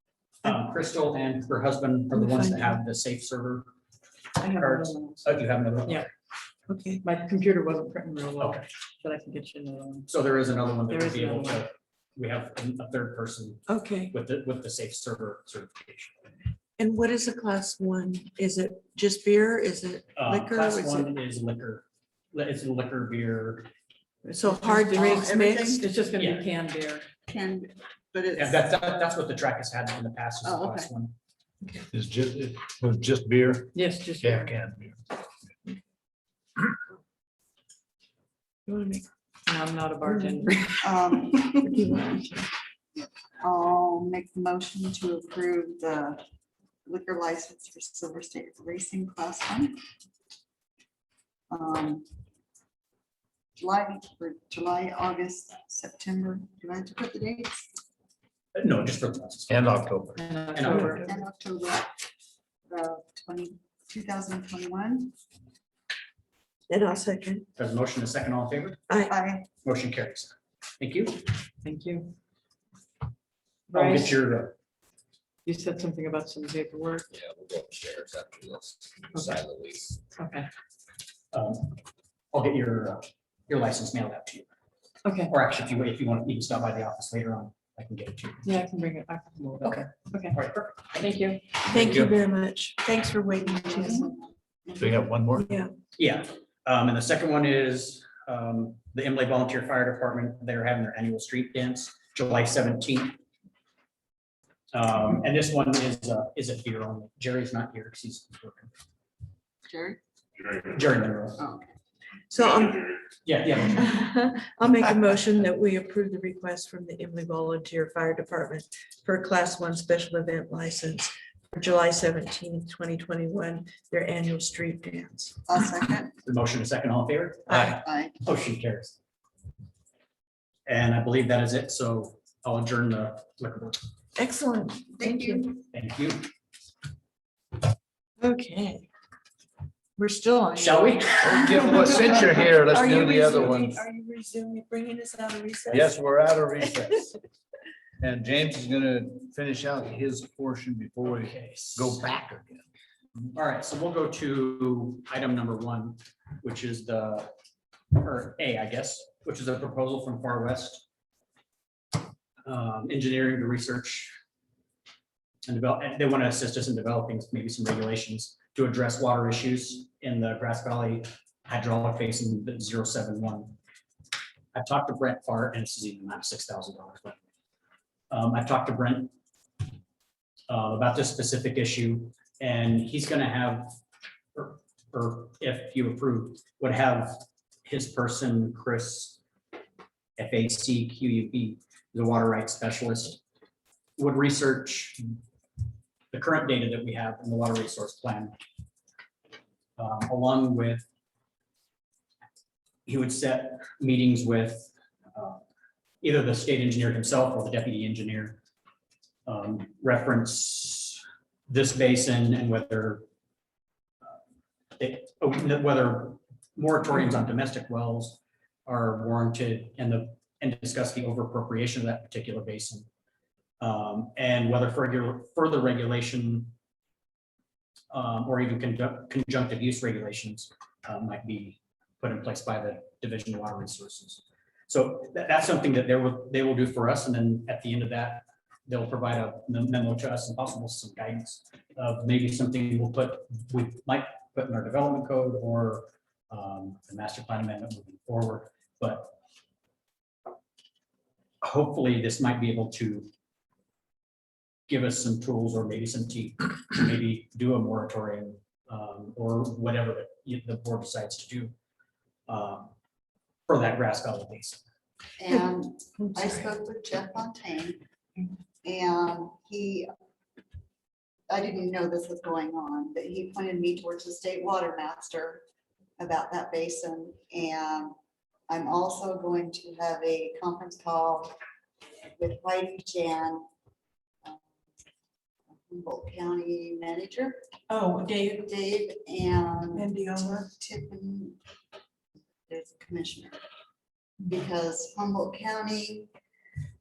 Uh, Crystal and her husband are the ones that have the safe server I have another cards. one. Oh, do you have another one? Yeah. okay. My computer wasn't printing real well, Okay. but I can get you another one. So there is another one that There would is be able another to, we have a third person Okay. with the, with the safe server certification. And what is a class one? Is it just beer? Is it, Uh, Liquor, Class is one is liquor, Li- it's liquor, beer, so hard Just drinks everything? mixed? It's just gonna Yeah. be canned beer. Can, but it's. and that's, that's what the track has had in the past, is the Oh, class one. It's just, it was just beer. Yes, just. beer. Can beer. You wanna make- And I'm not a bartender. Mm. Um, I'll make the motion to approve the liquor license for Silver State Racing Class One. Um, July, for July, August, September, do I have to put the dates? Uh, No, just for. the classes. And October. And October. October. And October, the twenty, two thousand twenty-one. And I'll second. There's a motion, a second, all in favor? I, Motion carries. Thank you. Thank you. I'll get Bryce, your, uh, you said something about some paperwork. Yeah, we'll go upstairs after this, sign the lease. Okay, um, I'll get your, uh, your license mailed out to you. okay. Or actually, if you, if you want, you can stop by the office later on. I can get it to you. Yeah, I can bring it. I can move it. Okay. Okay, All right, perfect. thank you. Thank you very much. Thanks for waiting. Jason. So you have one more? Yeah, Yeah, um, and the second one is, um, the Emily Volunteer Fire Department, they're having their annual street dance, July seventeenth. Um, and this one is, uh, is a beer only. Jerry's not here, 'cause he's working. Jerry? Jerry Monroe. Oh, so um, Yeah, yeah. I'll make a motion that we approve the request from the Emily Volunteer Fire Department for a class one special event license for July seventeenth, twenty twenty-one, their annual street dance. I'll second. The motion is second, all in favor? Aye. I. Motion carries. And I believe that is it, so I'll adjourn the liquor board. Excellent. Thank you. Thank you. Okay. We're still on. Shall we? Well, since you're here, let's Are do you the other resuming- one. Are you resuming, bringing us out of recess? Yes, we're out of recess. And James is gonna finish out his portion before we Okay, go back again. All right, so we'll go to item number one, which is the, or A, I guess, which is a proposal from Far West. um, Engineering to research. And develop, and they want to assist us in developing maybe some regulations to address water issues in the Grass Valley hydraulic basin 071. I've talked to Brent Farr, and this is even not six thousand dollars, but. um, I've talked to Brent. uh, about this specific issue. And he's gonna have, or, or if you approve, would have his person, Chris. F A C Q U B, the water rights specialist, would research. The current data that we have in the water resource plan. um, along with. He would set meetings with, uh, either the state engineer himself or the deputy engineer. um, reference this basin and whether uh, it- oh, n- whether moratoriums on domestic wells are warranted and the, and discuss the overappropriation of that particular basin. Um, And whether further, further regulation um, or even conduct- conjunctive use regulations uh, might be put in place by the Division of Water Resources. So that, that's something that they will, they will do for us. And then at the end of that, they'll provide a memo to us and possible some guidance of maybe something we'll put, we might put in our development code or um, the master plan amendment moving forward, but hopefully this might be able to give us some tools or maybe some teeth, to maybe do a moratorium um, or whatever the- the board decides to do um, for that grass valley basin. And I spoke with Jeff Fontaine and he, I didn't know this was going on, but he pointed me towards the state water master about that basin. And I'm also going to have a conference call with Whitey Jan, um, Humboldt County Manager Oh, Dave, Dave and and Diola. Tiffin, there's a commissioner. Because Humboldt County,